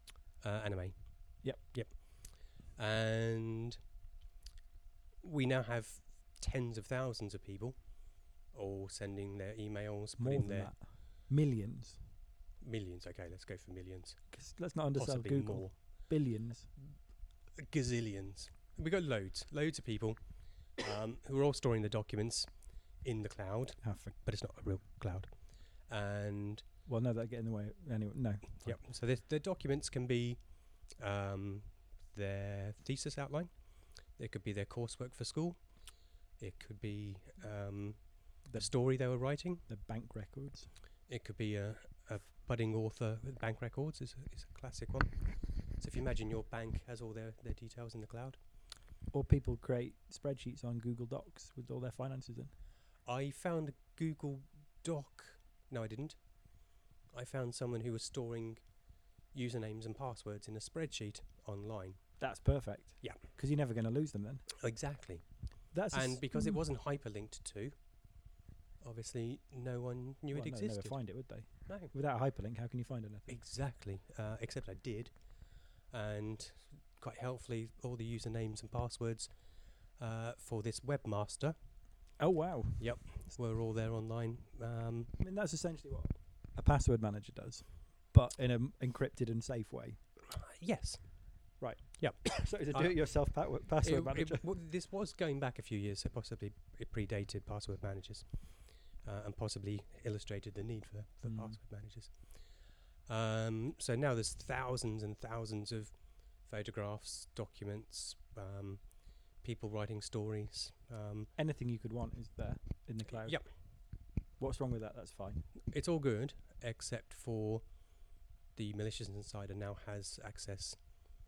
uh, anime. Yep. Yep. And we now have tens of thousands of people all sending their emails, More putting than their that, millions. millions. Okay, let's go for millions. 'Cause let's not undersell possibly Google. more. Billions. Gazillions. We've got loads, loads of people um, who are all storing the documents in the cloud, Ah, fuck. but it's not a real cloud. And Well, no, that get in the way. Anyway, no. Yep. So their, their documents can be um, their thesis outline. It could be their coursework for school. It could be um, the The- story they were writing. The bank records. It could be a, a budding author. with Bank records is a, is a classic one. So if you imagine your bank has all their, their details in the cloud. Or people create spreadsheets on Google Docs with all their finances in. I found a Google Doc. No, I didn't. I found someone who was storing usernames and passwords in a spreadsheet online. That's perfect. Yeah. Because you're never going to lose them then. Exactly. That's a s- and because it Mm. wasn't hyperlinked to, obviously no one Well, no, knew it they'd existed. Never find it, would they? No, Without a hyperlink, how can you find anything? exactly. Uh, except I did, and quite helpfully, all the usernames and passwords uh, for this webmaster Oh wow! were all there online. Um, I mean, that's essentially what a password manager does, but in an encrypted and safe way. yes, so it's a I- do-it-yourself pa- password it- manager. it- well, this was going back a few years, so possibly it predated password managers, uh, and possibly illustrated the need for, for Mm. password managers. Um, so now there's thousands and thousands of photographs, documents, um, people writing stories. Um, Anything you could want is there in the cloud. Yep, What's wrong with that? That's fine. it's all good except for the malicious insider now has access